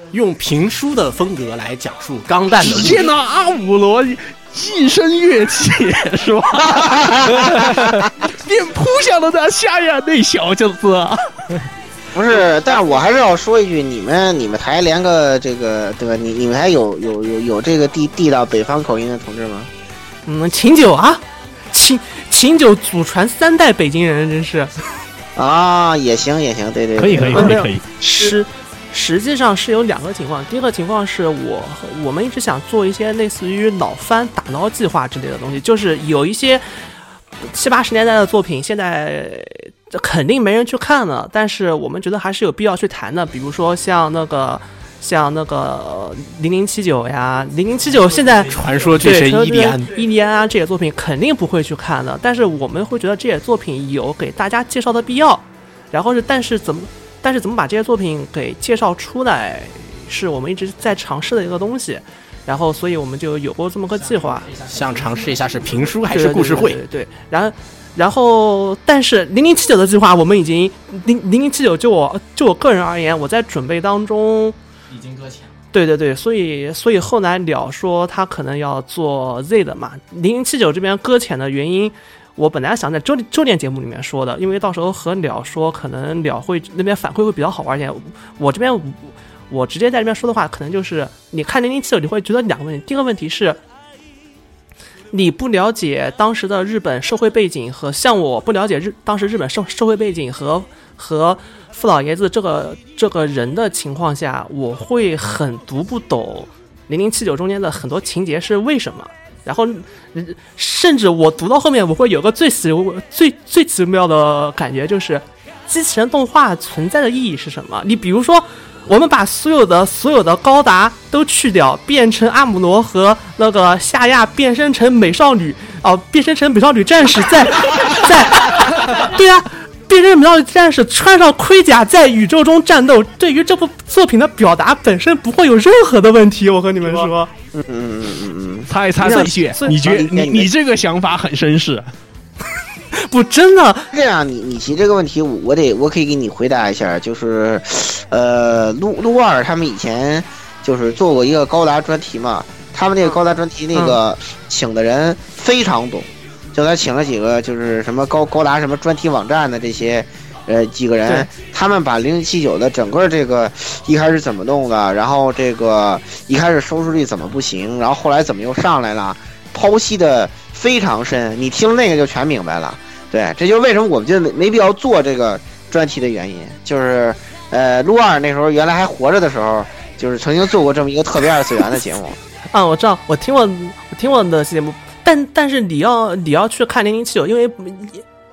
用评书的风格来讲述钢弹的只故见事。到阿五罗一身乐器是 吧？便扑向了那夏亚那小子。不是，但我还是要说一句，你们你们台连个这个对吧？你你们还有有有有这个地地道北方口音的同志吗？嗯，秦九啊， 秦秦九祖传三代北京人，真是啊，也行也行，对对，嗯可以可以对可以可以，实实际上是有两个情况，第一个情况是我和我们一直想做一些类似于老番打捞计划之类的东西，就是有一些七八十年代的作品，现在这肯定没人去看了，但是我们觉得还是有必要去谈的，比如说像那个像那个呃零零七九呀，零零七九现在哦传说巨对，神伊利安，伊利安啊这些作品肯定不会去看的，但是我们会觉得这些作品有给大家介绍的必要。然后是，但是怎么，但是怎么把这些作品给介绍出来，是我们一直在尝试的一个东西。然后，所以我们就有过这么个计划，想尝试一下是评书还对是故事对会？对对对然后，然后，但是零零七九的计划，我们已经零零零七九，就我就我个人而言，我在准备当中，已经搁浅。对对对，所以所以后来聊说他可能要做 Z 的嘛，零零七九这边搁浅的原因，我本来想在周周年节目里面说的，因为到时候和了说，可能了会那边反馈会比较好玩一点。我这边我直接在这边说的话，可能就是你看零零七九，你会觉得两个问题，第一个问题是。你不了解当时的日本社会背景和像我不了解日当时日本社社会背景和和傅老爷子这个这个人的情况下，我会很读不懂零零七九中间的很多情节是为什么。然后，嗯甚至我读到后面，我会有个最奇最最奇妙的感觉，就是机器人动画存在的意义是什么？你比如说，我们把所有的所有的高达都去掉，变成阿姆罗和那个夏亚变身成美少女，哦、变身成美少女战士，在 在，对啊。变身成美少女战士穿上盔甲在宇宙中战斗，对于这部作品的表达本身不会有任何的问题。我和你们说，嗯嗯嗯嗯嗯，擦一擦那碎屑所，以你觉那你你你这个想法很绅士，，不真的，这样你你提这个问题，我我得我可以给你回答一下，就是，呃，路路二他们以前就是做过一个高达专题嘛，他们那个高达专题那个请的人非常懂，就他请了几个就是什么高高达什么专题网站的这些。呃，几个人，他们把零零七九的整个这个一开始怎么弄的，然后这个一开始收视率怎么不行，然后后来怎么又上来了，剖析的非常深，你听那个就全明白了。对，这就是为什么我们就没没必要做这个专题的原因，就是呃，陆二那时候原来还活着的时候，就是曾经做过这么一个特别二次元的节目。啊，我知道，我听过，我听过你的节目，但但是你要你要去看零零七九，因为，